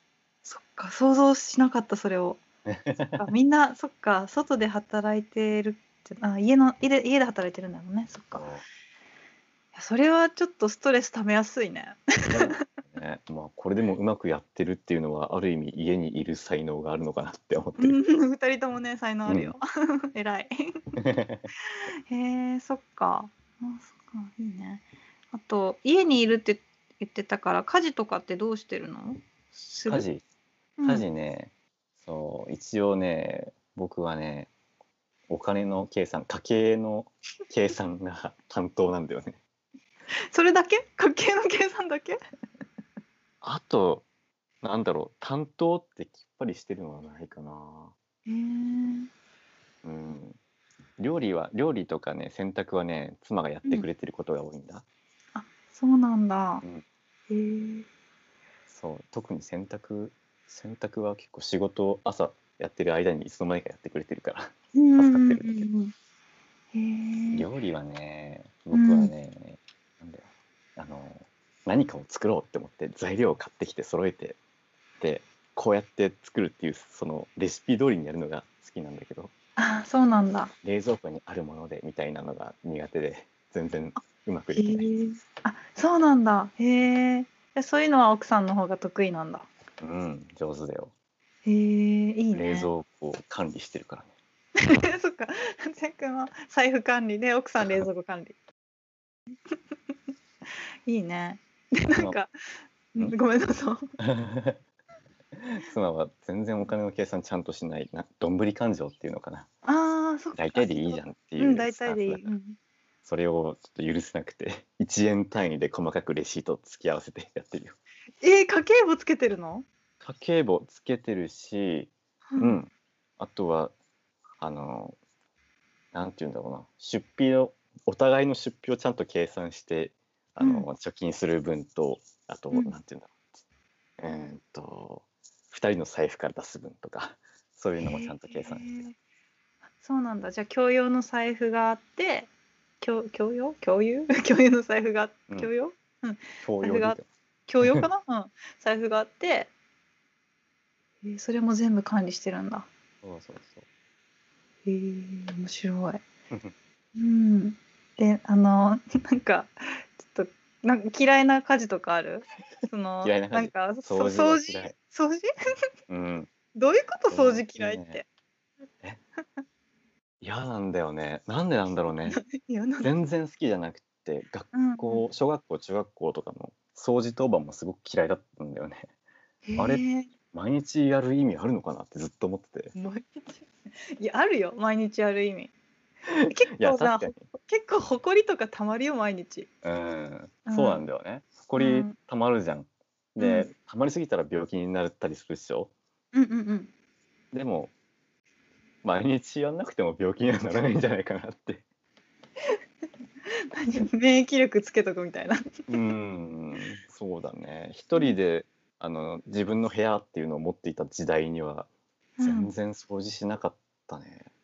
そっか想像しなかったそれをそっ かみんなそっか外で働いてるってあ家の家で家で働いてるんだもんねそっかいやそれはちょっとストレスためやすいねそうね まあこれでもうまくやってるっていうのはある意味家にいる才能があるのかなって思ってうる、ん 二人ともね才能あるよ、 偉いへえそっかあそっかいいねあと家にいるって言ってたから家事とかってどうしてるのする家事うん家事ね、そう一応ね僕はねお金の計算家計 の計算が担当なんだよねそれだけ家計の計算だけあとなんだろう担当ってきっぱりしてるのはないかなへえうん料理は料理とかね洗濯はね妻がやってくれてることが多いんだ、そうなんだ。うんへえ。そう特に洗濯洗濯は結構仕事朝やってる間にいつの間にかやってくれてるからうんうん助うかんっうてるんだけどん。へえ。料理はね僕はね、なんだよあの何かを作ろうって思って材料を買ってきて揃えてでこうやって作るっていうそのレシピ通りにやるのが好きなんだけどあ、そうなんだ。冷蔵庫にあるものでみたいなのが苦手で全然うまくへできない、え。あ、そうなんだ。へえ。えそういうのは奥さんの方が得意なんだ。うん上手だよへえ、いいね。冷蔵庫を管理してるから ねそっか。千くんは財布管理で奥さん冷蔵庫管理。 いいね。なんか、うんごめんなさい。妻 妻は全然お金の計算ちゃんとしないなどんぶり勘定っていうのかなああ、そっか。大体でいいじゃんっていううん、大体でいスタンい。スだかうらんそれをちょっと許せなくて 1円単位で細かくレシートを付き合わせてやってるよえー、家計簿つけてるの？家計簿つけてるしうう。 んあとはあのなんて言うんだろうな出費をお互いの出費をちゃんと計算してあの、うん貯金する分とあと、うんなんて言うんだろうえーっと2人の財布から出す分とか そういうのもちゃんと計算してへーそうなんだじゃあ共用の財布があって共共用共 有共有の財布がうん共用、共用財布でが共用かな、うん、財布があって、えーそれも全部管理してるんだそうそうそうへえ面白いうん。で、あの、なんか、ちょっと、なんか嫌いな家事とかある。その、嫌いな家事んか、そ掃除は掃嫌い除、掃除、うん。どういうこと掃除嫌いって。嫌なんだよね。なんでなんだろうね。いや、なんか、全然好きじゃなくて、学うん、校、小学校、中学校とかの掃除当番もすごく嫌いだったんだよね。 あれへー毎日やる意味あるのかなってずっと思ってて。毎日いやあるよ毎日やる意味結いや、構さ確かに。結構ほこりとかたまるよ毎日うんうんそうなんだよね。ほこうりんたまるじゃん。うでん、たまりすぎたら病気になったりするっしょ。うんうんうんでも、毎日やんなくても病気にはならないんじゃないか なって。免疫力つけとくみたいなうん、そうだね。一人であの自分の部屋っていうのを持っていた時代には全然掃除しなかったね。